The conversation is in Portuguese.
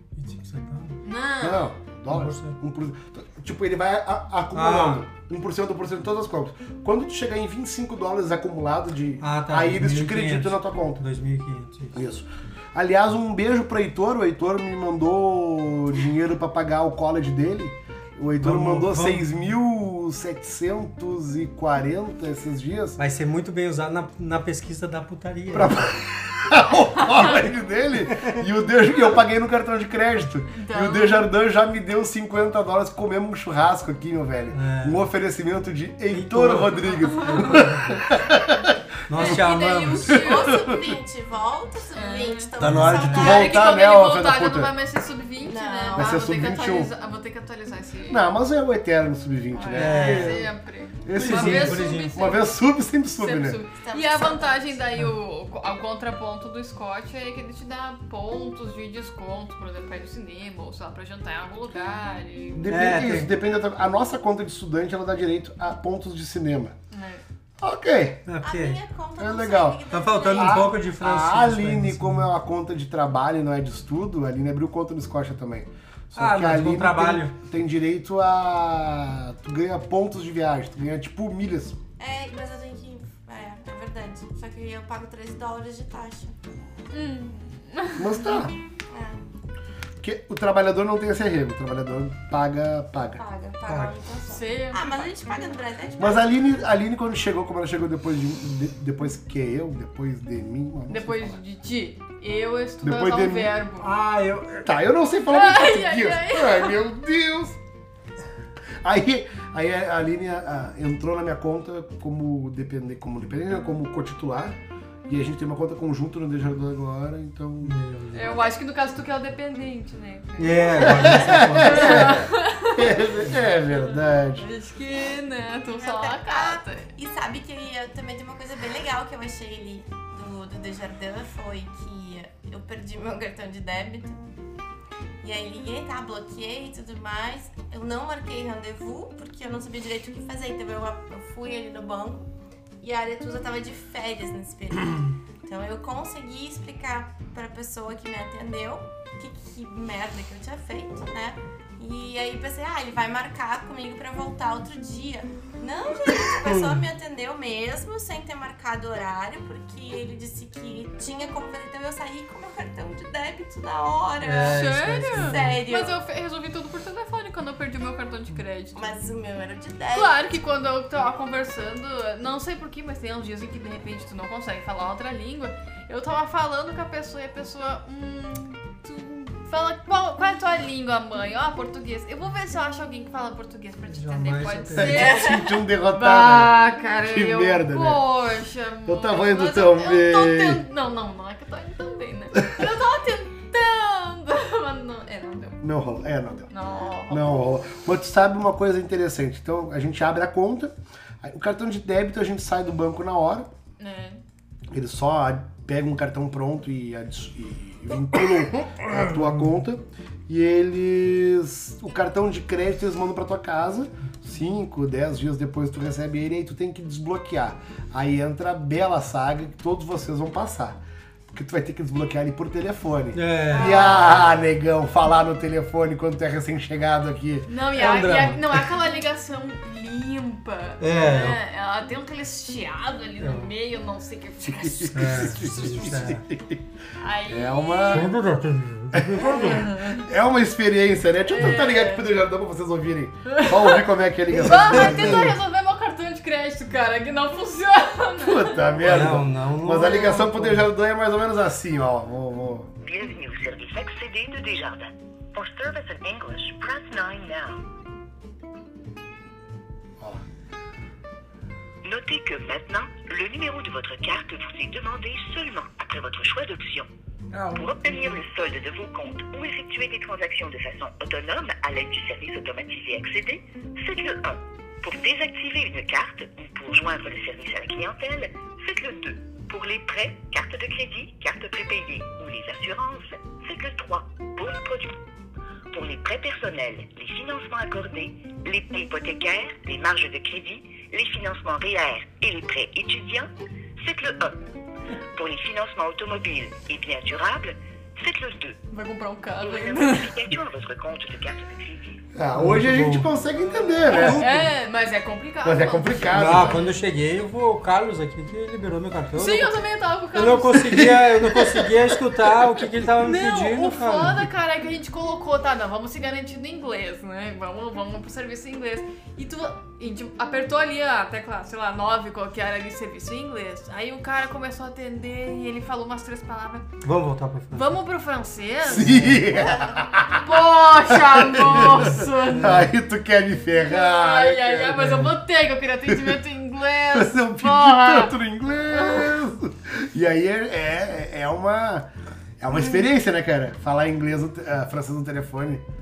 25 centavos. Não. Não, dólares. 1%. 1%. Tipo, ele vai a- acumulando. Ah. 1%, 1% de todas as compras. Quando tu chegar em 25 dólares acumulado de. Ah, tá, aí eles te 1.500. creditam na tua conta. 2.500. Isso. Aliás, um beijo pro Heitor. O Heitor me mandou dinheiro pra pagar o college dele. O Heitor Vamos, mandou vamos. 6.740 esses dias Vai ser muito bem usado na, na pesquisa da putaria. Pra- o college dele. E o Deus que eu paguei no cartão de crédito. Então. E o Desjardins já me deu 50 dólares. Comemos um churrasco aqui, meu velho. É. Um oferecimento de Heitor Heitor. Rodrigues. Nós te E daí o amamos. tio Ô, sub-20, volta, sub-20. Tá na hora de tu É. voltar, Cara, que quando né, ele ô filho da voltar, já puta? não vai mais ser sub-20. né? Vai ser vou, ter que sub-21. atualizar, ah, vou ter que atualizar esse. Não, mas é o eterno sub-20, né? É. Sempre. Esse uma sim, vez por sub, exemplo. sempre Uma vez sub, sempre sub, Sempre né? sub. E a vantagem daí, o, o contraponto do Scott é que ele te dá pontos de desconto, por exemplo, pra ir no cinema, ou sei lá, pra jantar em algum lugar. E... Depende, É, isso, tem- depende da, a nossa conta de estudante, ela dá direito a pontos de cinema. né? Ok. A Ok. minha conta É não legal. segue né? Tá do faltando um A- pouco de francês. A pra Aline, isso, como é né? uma conta de trabalho e não é de estudo, a Aline abriu conta no Scotia também. Só Ah, que mas a com Aline trabalho. Tem, tem direito a. Tu ganha pontos de viagem, tu ganha tipo milhas. É, mas eu tenho que. É, é verdade. Só que eu pago 13 dólares de taxa. Mas tá. É, Porque o trabalhador não tem esse arrego, o trabalhador paga, paga. paga, paga, Paga. a manutenção. Você- Ah, mas a gente paga no Brasil, a gente Mas a Aline, a Aline, quando chegou, como ela chegou depois de, de- depois que eu, depois de mim. eu não sei falar. Depois de ti, eu estudando Depois ao de mim. verbo. Ah, eu. Tá, eu não sei falar Ai, em português. ai, Ai, meu Deus! Aí, aí a Aline ah, entrou na minha conta como dependente, como dependente, não, como cotitular. E a gente tem uma conta conjunta no Dejardin agora, então. Eu acho que no caso tu que é o dependente, né? É, agora essa É, é verdade. Acho que, né? Tu só Ah, lacata. E sabe que eu também tem uma coisa bem legal que eu achei ali do, do Desjardins foi que eu perdi meu cartão de débito. E aí liguei, tá, bloqueei e tudo mais. Eu não marquei rendezvous porque eu não sabia direito o que fazer. Então eu, eu fui ali no banco e a Aretusa tava de férias nesse período. Então eu consegui explicar pra pessoa que me atendeu que, que merda que eu tinha feito, né? E aí pensei, ah, ele vai marcar comigo pra voltar outro dia. Não, gente, a pessoa me atendeu mesmo, sem ter marcado horário, porque ele disse que tinha como fazer. Então eu saí com meu cartão de débito na hora. É, Sério? Sério. Mas eu fe- resolvi tudo por telefone quando eu perdi o meu cartão de crédito. Mas o meu era de débito. Claro que quando eu tava conversando, não sei porquê, mas tem uns dias em que de repente tu não consegue falar outra língua. Eu tava falando com a pessoa e a pessoa. Hum, tu fala qual, qual é a tua língua, mãe? Ó, português. Eu vou ver se eu acho alguém que fala português pra te entender. Jamais eu Pode teria. ser. Senti um derrotado. Bah, cara, Que eu, merda, né? poxa, Eu mano, tava indo mas tão eu- eu tô bem. tent- Não, não, não é que eu tô indo tão bem, né? Eu tava tentando, mas não, é, não deu. Não rolou. É, não deu. Não, Não rolou. Mas tu sabe uma coisa interessante. Então a gente abre a conta, aí o cartão de débito a gente sai do banco na hora. né? Eles só pegam um cartão pronto e, adi- e vinculam a tua conta. E eles. O cartão de crédito eles mandam pra tua casa. 5, 10 dias depois tu recebe ele e aí tu tem que desbloquear. Aí entra a bela saga que todos vocês vão passar. Porque tu vai ter que desbloquear ele por telefone. É. E ah, negão, falar no telefone quando tu é recém-chegado aqui. Não, e, É um a, e a- drama. não é aquela ligação limpa. É. né? Ela tem um celestiado ali no meio, não sei o que. Aí. É uma, É. é uma experiência, né? Deixa eu É. tentar ligar aqui pro Dejardão pra vocês ouvirem. Só ouvir como é que é a ligação. Ah, mas tenta resolver meu cartão de crédito, cara, que não funciona. Puta merda. Não, não, não. Mas a ligação pro Dejardão é mais ou menos assim, ó. Vou, vou. Bienvenue au service accédé de Desjardins. For service in English, press 9 now. Notez que maintenant, le numéro de votre carte vous est demandé seulement après votre choix d'option. Pour obtenir le solde de vos comptes ou effectuer des transactions de façon autonome à l'aide du service automatisé accédé, faites le 1. Pour désactiver une carte ou pour joindre le service à la clientèle, faites le 2. Pour les prêts, cartes de crédit, cartes prépayées ou les assurances, faites le 3. Pour les produits. Pour les prêts personnels, les financements accordés, les prêts hypothécaires, les marges de crédit, les financements REER et les prêts étudiants, faites le 1. Pour les financements automobiles et biens durables, faites le 2. Vai comprar um carro Pour les ainda. modifications à votre compte de carte de crédit, Ah, hoje a Muito gente bom. consegue entender, né? É, mas é complicado. Mas é mano. Ah, complicado. quando eu cheguei, eu vou, o Carlos aqui que liberou meu cartão. Sim, eu também tava com o Eu carro. não conseguia, eu não conseguia escutar o que, que ele tava me pedindo, o cara. foda, cara, é que a gente colocou, tá, não, vamos se garantir no inglês, né? Vamos, vamos pro serviço em inglês. E tu e a gente apertou ali a tecla, sei lá, 9, qual que era ali, serviço em inglês. Aí o cara começou a atender e ele falou umas três palavras. Vamos voltar pra frente. Vamos pro francês? Tá. Sim. Poxa, moço! Aí tu quer me ferrar. ai, ai, ai, cara. mas eu botei que eu queria atendimento em inglês. Mas eu pedi porra. tanto no inglês. E aí é, é, é uma. É uma experiência, né, cara? Falar inglês, no te- ah, francês no telefone,